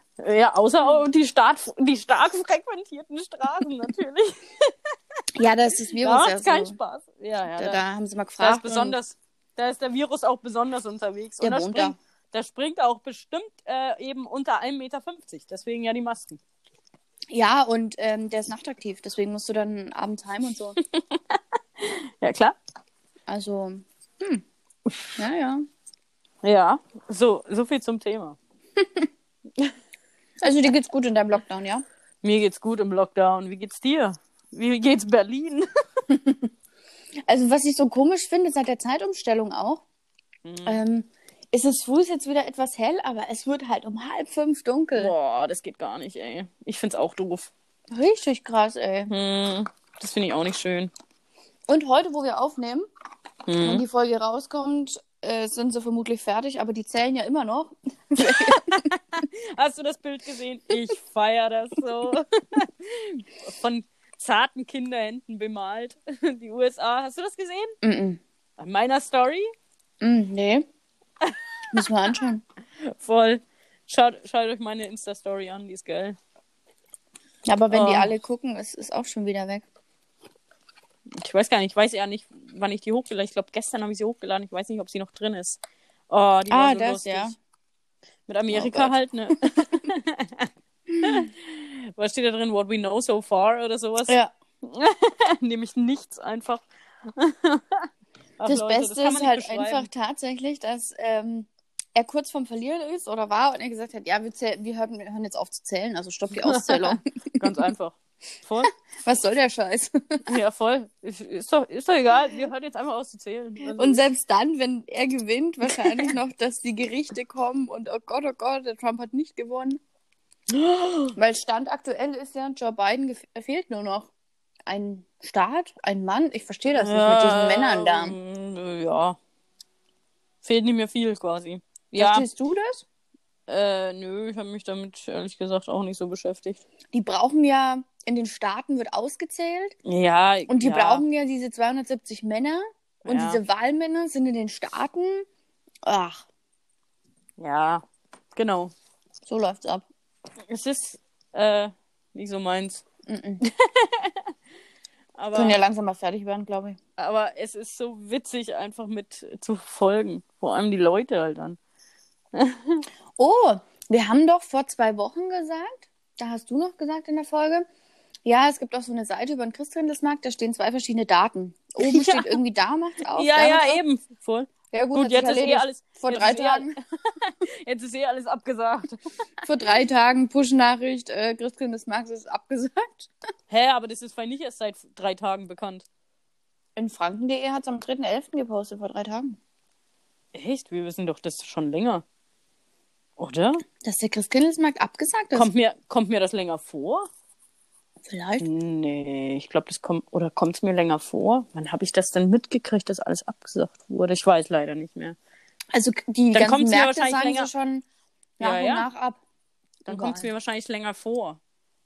Ja, außer die, stark, die stark frequentierten Straßen natürlich. Ja, das ist das Da Virus ja macht's keinen so. Spaß. Ja, ja. Da, Da, da haben sie mal da gefragt. ist besonders, da ist der Virus auch besonders unterwegs. Der Und da springt, da springt auch bestimmt äh, eben unter 1,50 Meter. Deswegen ja die Masken. Ja, und ähm, der ist nachtaktiv, deswegen musst du dann abends heim und so. Ja, klar. Also, hm. Ja, ja. Ja, so, so viel zum Thema. Also dir geht's gut in deinem Lockdown, ja? Mir geht's gut im Lockdown. Wie geht's dir? Wie geht's Berlin? Also was ich so komisch finde, seit der Zeitumstellung auch, Mhm. ähm, ist es früh jetzt wieder etwas hell, aber es wird halt um halb fünf dunkel. Boah, das geht gar nicht, ey. Ich find's auch doof. Richtig krass, ey. Hm, das finde ich auch nicht schön. Und heute, wo wir aufnehmen, wenn Hm. die Folge rauskommt, äh, sind sie vermutlich fertig, aber die zählen ja immer noch. Hast du das Bild gesehen? Ich feier das so. Von zarten Kinderhänden bemalt. Die USA. Hast du das gesehen? Mm An meiner Story? -mm. Mm, nee. Müssen wir anschauen. Voll. Schaut, schaut euch meine Insta-Story an, die ist geil. Aber wenn die Oh. alle gucken, ist es auch schon wieder weg. Ich weiß gar nicht, ich weiß eher nicht, wann ich die hochgeladen Ich glaube, gestern habe ich sie hochgeladen. Ich weiß nicht, ob sie noch drin ist. Oh, die Ah, so das, lustig. ja. Mit Amerika Oh halt, ne? Was steht da drin? What we know so far oder sowas? Ja. Nämlich nichts einfach. Ach, Das Leute, Beste man ist halt einfach tatsächlich, dass ähm, er kurz vorm Verlieren ist oder war und er gesagt hat, ja, wir, zähl- wir, hören, wir hören jetzt auf zu zählen, also stopp die Auszählung. Ganz einfach. Voll. Was soll der Scheiß? Ja, voll. Ist, doch, ist doch egal. Wir hören jetzt einfach aus zu zählen. Also, Und selbst dann, wenn er gewinnt, wahrscheinlich noch, dass die Gerichte kommen und oh Gott, oh Gott, der Trump hat nicht gewonnen. Weil Stand aktuell ist ja, Joe Biden fehlt nur noch. Ein Staat, ein Mann? Ich verstehe das nicht mit diesen Männern da. da. Ja. Fehlt nicht mehr viel quasi. Ja, Verstehst du das? äh, nö, ich habe mich damit ehrlich gesagt auch nicht so beschäftigt. Die brauchen ja, in den Staaten wird ausgezählt Ja, und die ja. brauchen ja diese 270 Männer und Ja. diese Wahlmänner sind in den Staaten. Ach, Ja, genau. so läuft's ab. Es ist äh, nicht so meins. Mhm. Aber, Können ja langsam mal fertig werden, glaube ich. aber es ist so witzig, einfach mit zu folgen. Vor allem die Leute halt dann. Oh, wir haben doch vor zwei Wochen gesagt, da hast du noch gesagt in der Folge, ja, es gibt auch so eine Seite über den Christkindlesmarkt, da stehen zwei verschiedene Daten. Oben Ja. steht irgendwie da macht's auf. ja, ja, auf. eben. Voll. Ja, gut, Gut, jetzt ist eh alles. Vor drei eh Tagen, Jetzt ist eh alles abgesagt. vor drei Tagen Push-Nachricht, äh, Christkindlesmarkt ist abgesagt. Hä, aber das ist vielleicht nicht erst seit drei Tagen bekannt. In franken.de hat es am 3.11. gepostet, vor drei Tagen. Echt? Wir wissen doch das schon länger. Oder? Dass der Christkindlesmarkt abgesagt ist. Kommt mir, kommt mir das länger vor? Vielleicht. Nee, ich glaube, das kommt. Oder kommt es mir länger vor? Wann habe ich das denn mitgekriegt, dass alles abgesagt wurde? Ich weiß leider nicht mehr. Also die Dann ganzen mir Märkte wahrscheinlich sagen länger- schon nach Ja, und ja. nach ab. Dann kommt es mir wahrscheinlich länger vor.